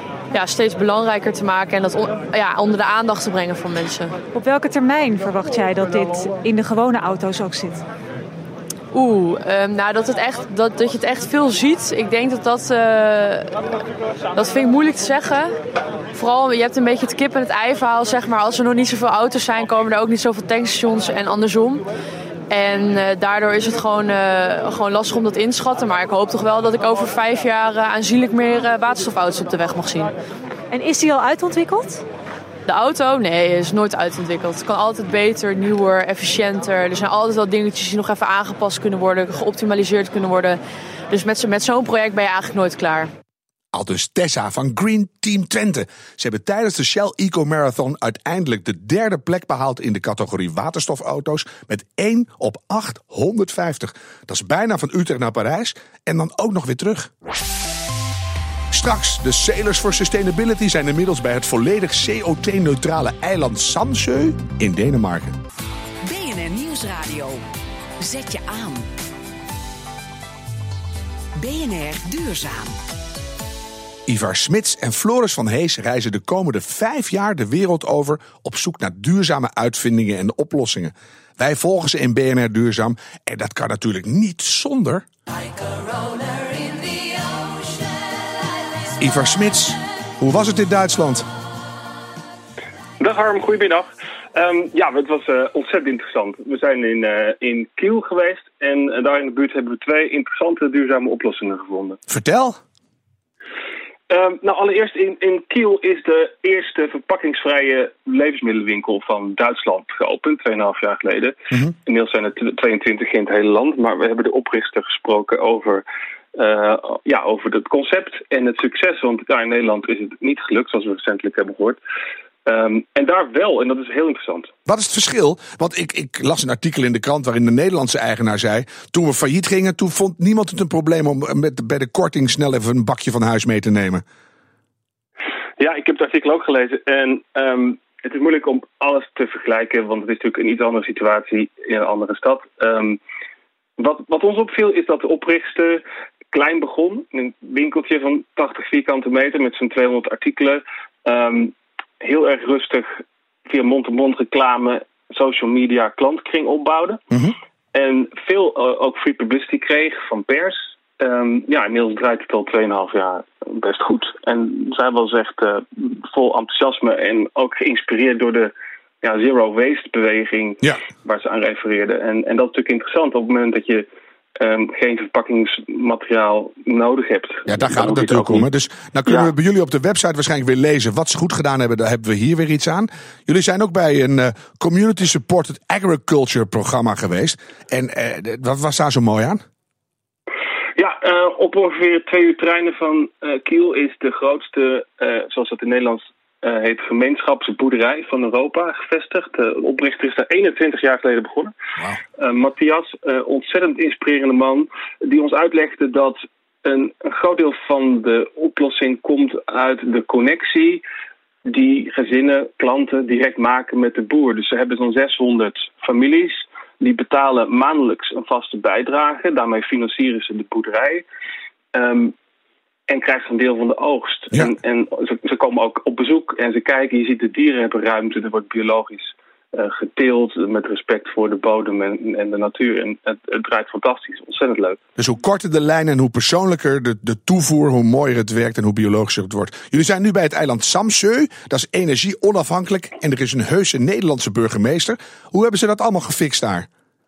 ja, steeds belangrijker te maken. En dat ja, onder de aandacht te brengen van mensen. Op welke termijn verwacht jij dat dit in de gewone auto's ook zit? Oeh, um, nou dat, het echt, dat, dat je het echt veel ziet. Ik denk dat dat. Uh, dat vind ik moeilijk te zeggen. Vooral, je hebt een beetje het kip en het ei verhaal, zeg maar. Als er nog niet zoveel auto's zijn, komen er ook niet zoveel tankstations en andersom. En uh, daardoor is het gewoon, uh, gewoon lastig om dat in te schatten. Maar ik hoop toch wel dat ik over vijf jaar aanzienlijk meer waterstofauto's op de weg mag zien. En is die al uitontwikkeld? De auto? Nee, is nooit uitontwikkeld. Het kan altijd beter, nieuwer, efficiënter. Er zijn altijd wel dingetjes die nog even aangepast kunnen worden, geoptimaliseerd kunnen worden. Dus met, met zo'n project ben je eigenlijk nooit klaar. Al dus Tessa van Green Team Twente. Ze hebben tijdens de Shell Eco Marathon uiteindelijk de derde plek behaald in de categorie waterstofauto's met 1 op 850. Dat is bijna van Utrecht naar Parijs en dan ook nog weer terug. Straks, de Sailors for Sustainability zijn inmiddels bij het volledig CO2-neutrale eiland Samsø in Denemarken. BNR Nieuwsradio. Zet je aan. BNR Duurzaam. Ivar Smits en Floris van Hees reizen de komende vijf jaar de wereld over op zoek naar duurzame uitvindingen en oplossingen. Wij volgen ze in BNR Duurzaam en dat kan natuurlijk niet zonder. Ivar Smits, hoe was het in Duitsland? Dag Harm, goedemiddag. Um, ja, het was uh, ontzettend interessant. We zijn in, uh, in Kiel geweest en uh, daar in de buurt hebben we twee interessante duurzame oplossingen gevonden. Vertel. Um, nou, allereerst in, in Kiel is de eerste verpakkingsvrije levensmiddelenwinkel van Duitsland geopend, 2,5 jaar geleden. Mm -hmm. Inmiddels zijn er 22 in het hele land, maar we hebben de oprichter gesproken over uh, ja, over het concept en het succes. Want ja, in Nederland is het niet gelukt, zoals we recentelijk hebben gehoord. Um, en daar wel, en dat is heel interessant. Wat is het verschil? Want ik, ik las een artikel in de krant waarin de Nederlandse eigenaar zei... toen we failliet gingen, toen vond niemand het een probleem... om met, bij de korting snel even een bakje van huis mee te nemen. Ja, ik heb het artikel ook gelezen. En um, het is moeilijk om alles te vergelijken... want het is natuurlijk een iets andere situatie in een andere stad. Um, wat, wat ons opviel is dat de oprichter klein begon. Een winkeltje van 80 vierkante meter met zo'n 200 artikelen. Um, heel erg rustig via mond-to-mond reclame, social media, klantkring opbouwde. Mm -hmm. En veel uh, ook free publicity kreeg van pers. Um, ja, inmiddels draait het al 2,5 jaar best goed. En zij was echt uh, vol enthousiasme en ook geïnspireerd door de ja, zero waste beweging Ja. waar ze aan refereerde. En, en dat is natuurlijk interessant op het moment dat je um, geen verpakkingsmateriaal nodig hebt. Ja, daar gaat het natuurlijk om. Hè. Dus nou kunnen Ja. we bij jullie op de website waarschijnlijk weer lezen wat ze goed gedaan hebben. Daar hebben we hier weer iets aan. Jullie zijn ook bij een eh, Community Supported Agriculture programma geweest. En eh, wat was daar zo mooi aan? Ja, eh, op ongeveer twee uur treinen van Kiel is de grootste, zoals dat in Nederlands eh, heet, gemeenschapsboerderij van Europa gevestigd. De oprichter is daar 21 jaar geleden begonnen. Eh, Matthias, eh, ontzettend inspirerende man, die ons uitlegde dat een, een groot deel van de oplossing komt uit de connectie die gezinnen, klanten direct maken met de boer. Dus ze hebben zo'n 600 families. Die betalen maandelijks een vaste bijdrage. Daarmee financieren ze de boerderij. Ehm, en krijgen een deel van de oogst. Ja. En, en ze, ze komen ook op bezoek en ze kijken. Je ziet de dieren hebben ruimte. Er wordt biologisch eh, geteeld met respect voor de bodem en, en de natuur. En het, het draait fantastisch. Ontzettend leuk. Dus hoe korter de lijn en hoe persoonlijker de, de toevoer, hoe mooier het werkt en hoe biologischer het wordt. Jullie zijn nu bij het eiland Samsø. Dat is energie onafhankelijk en er is een heuse Nederlandse burgemeester. Hoe hebben ze dat allemaal gefixt daar?